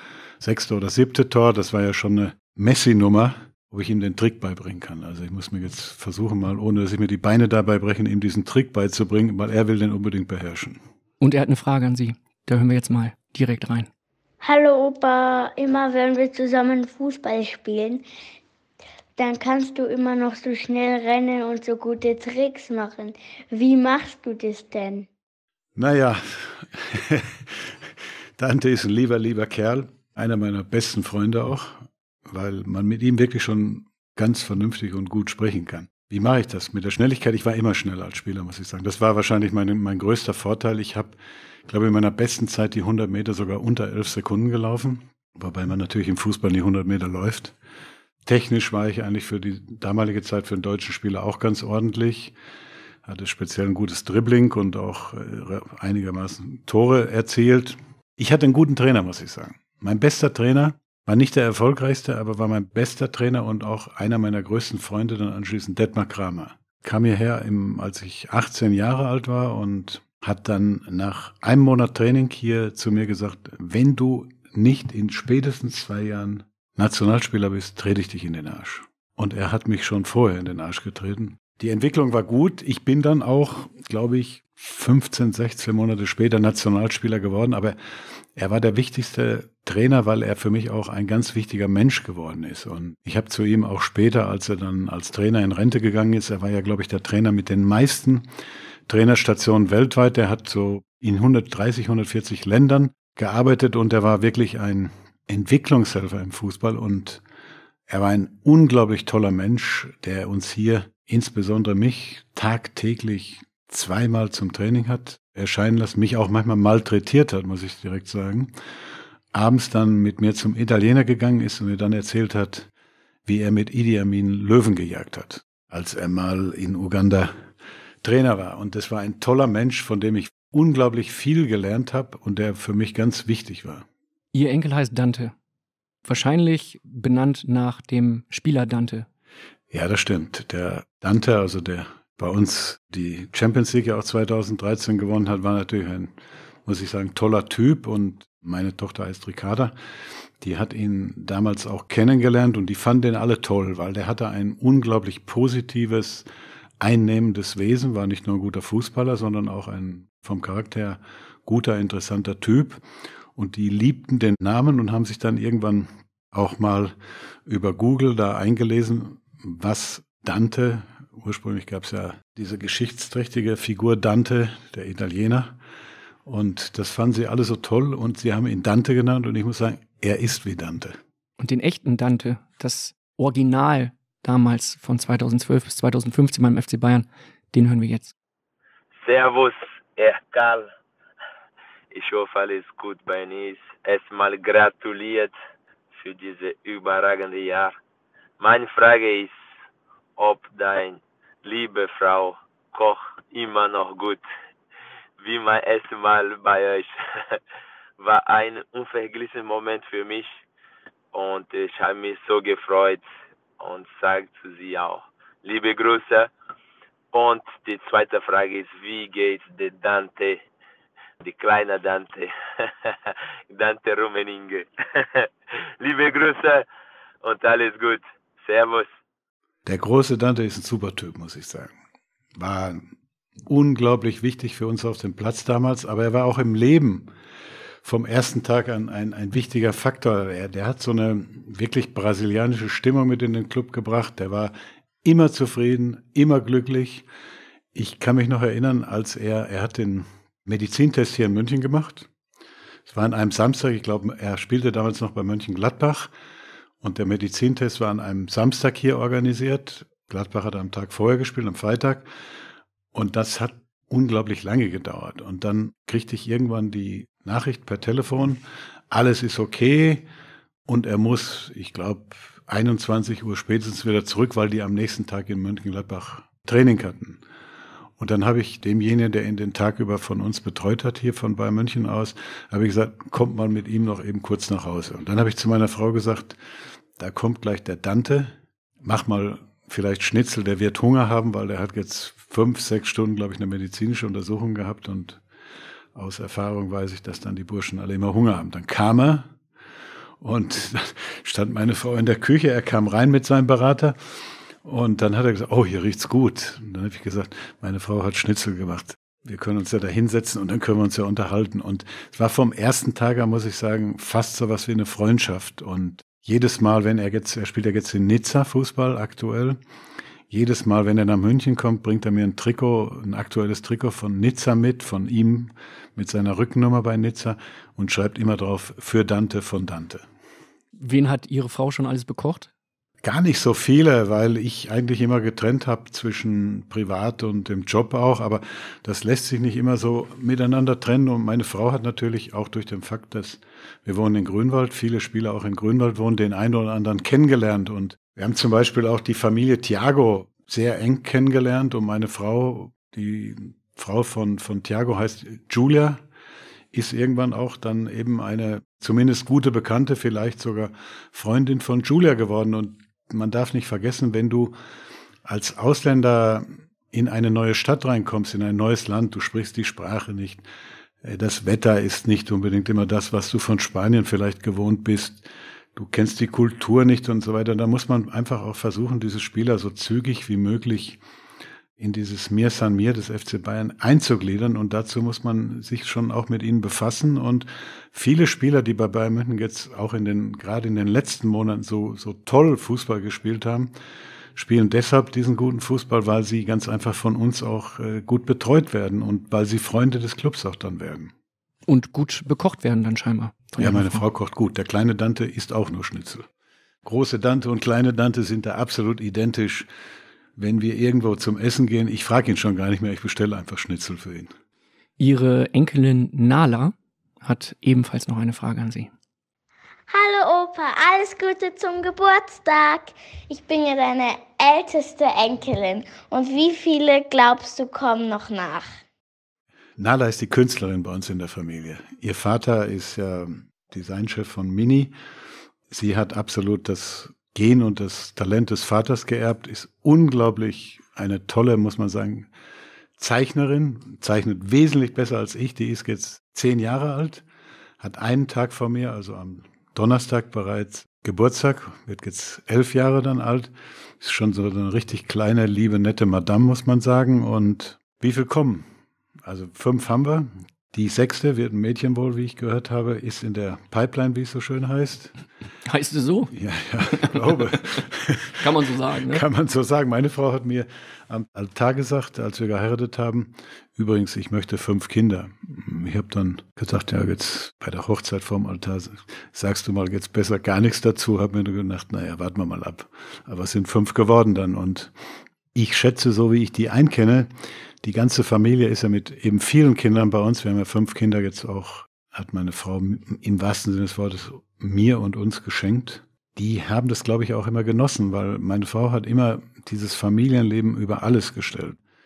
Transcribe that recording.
sechste oder siebte Tor, das war ja schon eine Messi-Nummer, wo ich ihm den Trick beibringen kann. Also ich muss mir jetzt versuchen, mal, ohne dass ich mir die Beine dabei brechen, ihm diesen Trick beizubringen, weil er will den unbedingt beherrschen. Und er hat eine Frage an Sie. Da hören wir jetzt mal direkt rein. Hallo Opa, immer wenn wir zusammen Fußball spielen, dann kannst du immer noch so schnell rennen und so gute Tricks machen. Wie machst du das denn? Naja, Dante ist ein lieber, lieber Kerl, einer meiner besten Freunde auch, weil man mit ihm wirklich schon ganz vernünftig und gut sprechen kann. Wie mache ich das? Mit der Schnelligkeit, ich war immer schneller als Spieler, muss ich sagen. Das war wahrscheinlich mein, mein größter Vorteil. Ich habe, glaube in meiner besten Zeit die 100 Meter sogar unter 11 Sekunden gelaufen, wobei man natürlich im Fußball die 100 Meter läuft. Technisch war ich eigentlich für die damalige Zeit für einen deutschen Spieler auch ganz ordentlich. Hatte speziell ein gutes Dribbling und auch äh, einigermaßen Tore erzielt. Ich hatte einen guten Trainer, muss ich sagen. Mein bester Trainer war nicht der erfolgreichste, aber war mein bester Trainer und auch einer meiner größten Freunde dann anschließend Detmar Kramer. Kam hierher, im, als ich 18 Jahre alt war und hat dann nach einem Monat Training hier zu mir gesagt, wenn du nicht in spätestens zwei Jahren Nationalspieler bist, trete ich dich in den Arsch. Und er hat mich schon vorher in den Arsch getreten. Die Entwicklung war gut. Ich bin dann auch, glaube ich, 15, 16 Monate später Nationalspieler geworden. Aber er war der wichtigste Trainer, weil er für mich auch ein ganz wichtiger Mensch geworden ist. Und ich habe zu ihm auch später, als er dann als Trainer in Rente gegangen ist, er war ja, glaube ich, der Trainer mit den meisten Trainerstationen weltweit. Er hat so in 130, 140 Ländern gearbeitet und er war wirklich ein Entwicklungshelfer im Fußball und er war ein unglaublich toller Mensch, der uns hier, insbesondere mich, tagtäglich zweimal zum Training hat erscheinen lassen, mich auch manchmal malträtiert hat, muss ich direkt sagen. Abends dann mit mir zum Italiener gegangen ist und mir dann erzählt hat, wie er mit Idi Amin Löwen gejagt hat, als er mal in Uganda Trainer war. Und das war ein toller Mensch, von dem ich unglaublich viel gelernt habe und der für mich ganz wichtig war. Ihr Enkel heißt Dante. Wahrscheinlich benannt nach dem Spieler Dante. Ja, das stimmt. Der Dante, also der bei uns die Champions League ja auch 2013 gewonnen hat, war natürlich ein, muss ich sagen, toller Typ. Und meine Tochter heißt Ricarda. Die hat ihn damals auch kennengelernt und die fanden den alle toll, weil der hatte ein unglaublich positives, einnehmendes Wesen, war nicht nur ein guter Fußballer, sondern auch ein vom Charakter guter, interessanter Typ. Und die liebten den Namen und haben sich dann irgendwann auch mal über Google da eingelesen, was Dante, ursprünglich gab es ja diese geschichtsträchtige Figur Dante, der Italiener. Und das fanden sie alle so toll und sie haben ihn Dante genannt und ich muss sagen, er ist wie Dante. Und den echten Dante, das Original damals von 2012 bis 2015 beim FC Bayern, den hören wir jetzt. Servus, Herr Karl. Ich hoffe, alles gut bei Nis. Erstmal gratuliert für dieses überragende Jahr. Meine Frage ist, ob deine liebe Frau Koch immer noch gut wie mein erstes Mal bei euch. War ein unvergleichlicher Moment für mich und ich habe mich so gefreut und sage zu sie auch liebe Grüße. Und die zweite Frage ist, wie geht der Dante die kleine Dante, Dante Rummeninge. Liebe Grüße und alles gut. Servus. Der große Dante ist ein super Typ, muss ich sagen. War unglaublich wichtig für uns auf dem Platz damals, aber er war auch im Leben vom ersten Tag an ein, ein wichtiger Faktor. Er, der hat so eine wirklich brasilianische Stimmung mit in den Club gebracht. Der war immer zufrieden, immer glücklich. Ich kann mich noch erinnern, als er, er hat den Medizintest hier in München gemacht. Es war an einem Samstag, ich glaube, er spielte damals noch bei Mönchengladbach und der Medizintest war an einem Samstag hier organisiert. Gladbach hat am Tag vorher gespielt, am Freitag. Und das hat unglaublich lange gedauert. Und dann kriegte ich irgendwann die Nachricht per Telefon, alles ist okay und er muss, ich glaube, 21 Uhr spätestens wieder zurück, weil die am nächsten Tag in Mönchengladbach Training hatten. Und dann habe ich demjenigen, der ihn den Tag über von uns betreut hat, hier von Bayern München aus, habe ich gesagt, kommt mal mit ihm noch eben kurz nach Hause. Und dann habe ich zu meiner Frau gesagt, da kommt gleich der Dante, mach mal vielleicht Schnitzel, der wird Hunger haben, weil der hat jetzt fünf, sechs Stunden, glaube ich, eine medizinische Untersuchung gehabt und aus Erfahrung weiß ich, dass dann die Burschen alle immer Hunger haben. Dann kam er und stand meine Frau in der Küche, er kam rein mit seinem Berater und dann hat er gesagt, oh, hier riecht's gut. Und dann habe ich gesagt, meine Frau hat Schnitzel gemacht. wir können uns ja da hinsetzen und dann können wir uns ja unterhalten. Und es war vom ersten Tag an, muss ich sagen, fast so was wie eine Freundschaft. Und jedes Mal, wenn er jetzt, er spielt ja jetzt in Nizza Fußball aktuell, jedes Mal, wenn er nach München kommt, bringt er mir ein Trikot, ein aktuelles Trikot von Nizza mit, von ihm, mit seiner Rückennummer bei Nizza und schreibt immer drauf, für Dante von Dante. Wen hat Ihre Frau schon alles bekocht? Gar nicht so viele, weil ich eigentlich immer getrennt habe zwischen Privat und dem Job auch, aber das lässt sich nicht immer so miteinander trennen. Und meine Frau hat natürlich auch durch den Fakt, dass wir wohnen in Grünwald, viele Spieler auch in Grünwald wohnen, den einen oder anderen kennengelernt. Und wir haben zum Beispiel auch die Familie Thiago sehr eng kennengelernt und meine Frau, die Frau von, von Thiago heißt Julia, ist irgendwann auch dann eben eine zumindest gute Bekannte, vielleicht sogar Freundin von Julia geworden. Und man darf nicht vergessen, wenn du als Ausländer in eine neue Stadt reinkommst, in ein neues Land, du sprichst die Sprache nicht, äh, das Wetter ist nicht unbedingt immer das, was du von Spanien vielleicht gewohnt bist, du kennst die Kultur nicht und so weiter, da muss man einfach auch versuchen, diese Spieler so zügig wie möglich in dieses Mir San Mir des FC Bayern einzugliedern und dazu muss man sich schon auch mit ihnen befassen und viele Spieler, die bei Bayern München jetzt auch in den, gerade in den letzten Monaten so, so toll Fußball gespielt haben, spielen deshalb diesen guten Fußball, weil sie ganz einfach von uns auch äh, gut betreut werden und weil sie Freunde des Clubs auch dann werden. Und gut bekocht werden dann scheinbar. Ja, meine Frau. Frau kocht gut. Der kleine Dante isst auch nur Schnitzel. Große Dante und kleine Dante sind da absolut identisch wenn wir irgendwo zum Essen gehen, ich frage ihn schon gar nicht mehr, ich bestelle einfach Schnitzel für ihn. Ihre Enkelin Nala hat ebenfalls noch eine Frage an Sie. Hallo Opa, alles Gute zum Geburtstag. Ich bin ja deine älteste Enkelin. Und wie viele glaubst du kommen noch nach? Nala ist die Künstlerin bei uns in der Familie. Ihr Vater ist ja Designchef von Mini. Sie hat absolut das Gen und das Talent des Vaters geerbt, ist unglaublich eine tolle, muss man sagen, Zeichnerin, zeichnet wesentlich besser als ich. Die ist jetzt zehn Jahre alt, hat einen Tag vor mir, also am Donnerstag bereits Geburtstag, wird jetzt elf Jahre dann alt. Ist schon so eine richtig kleine, liebe, nette Madame, muss man sagen. Und wie viel kommen? Also fünf haben wir. Die sechste wird ein Mädchen wohl, wie ich gehört habe, ist in der Pipeline, wie es so schön heißt. Heißt es so? Ja, ja, ich glaube. Kann man so sagen, ne? Kann man so sagen. Meine Frau hat mir am Altar gesagt, als wir geheiratet haben, übrigens, ich möchte fünf Kinder. Ich habe dann gesagt, ja, jetzt bei der Hochzeit vorm Altar sagst du mal jetzt besser gar nichts dazu. Habe mir nur gedacht, naja, warten wir mal ab. Aber es sind fünf geworden dann. Und ich schätze, so wie ich die einkenne, die ganze Familie ist ja mit eben vielen Kindern bei uns. Wir haben ja fünf Kinder jetzt auch, hat meine Frau im wahrsten Sinne des Wortes mir und uns geschenkt. Die haben das, glaube ich, auch immer genossen, weil meine Frau hat immer dieses Familienleben über alles gestellt.